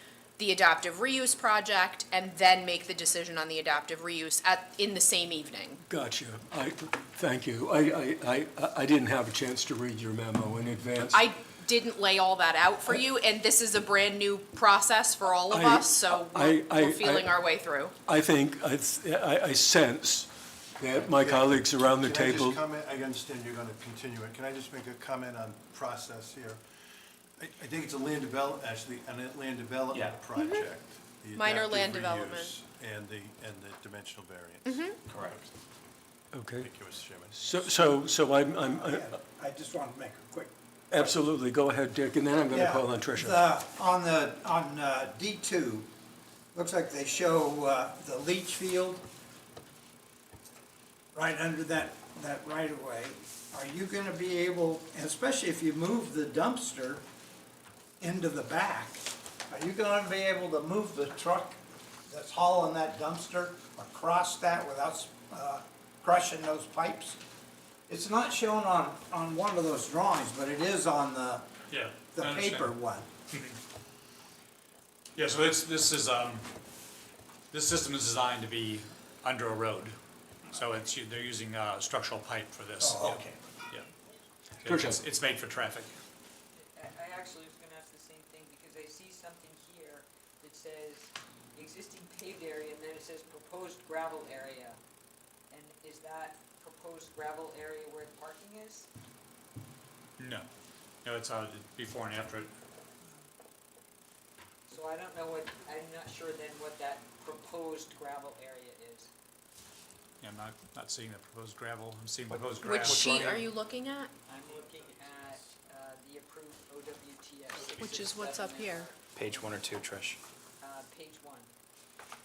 the adaptive reuse project, and then make the decision on the adaptive reuse at, in the same evening. Gotcha. I, thank you. I, I, I, I didn't have a chance to read your memo in advance. I didn't lay all that out for you, and this is a brand-new process for all of I- us, so I- we're I- we're feeling I- our way through. I think, I, I I sense that my colleagues around the Can I table. just comment, I understand you're gonna continue it, can I just make a comment on process here? I, I think it's a land develop, actually, an land Yeah. development project. the Mm-hmm. Minor adaptive land reuse development. Mm-hmm. And the, and the dimensional variance. Correct. Okay. Thank you, Mr. Chairman. So, so, so I'm, I'm, I- I just want to make a quick. absolutely. Go ahead, Dick, and then I'm going to Yeah, call on Tricia. the- On the, on uh, D2, looks like they show uh, the leach field right under that, that right-of-way. Are you going to be able, especially if you move the dumpster into the back, are you going to be able to move the truck that's hauling that dumpster across that without uh, crushing those pipes? It's not shown on, on one of those drawings, but it is on the, Yeah. the I understand. paper one. Yeah, so this, this is, um, this system is designed to be under a road. So it's, they're using, uh, structural pipe for this. Oh, Yeah. okay. Yeah. Sure, It's, sure. it's made for traffic. I I actually was gonna ask the same thing, because I see something here that says existing paved area, and then it says proposed gravel area. And is that proposed gravel area where the parking is? No. No, it's, uh, before and after. So I don't know what, I'm not sure then what that proposed gravel area is. Yeah, I'm not, not seeing the proposed gravel. I'm seeing proposed gravel. Which sheet are you looking at? I'm looking at, uh, the approved OWTS. Which is what's up 667, here. Page one or two, Trish. Uh, page one.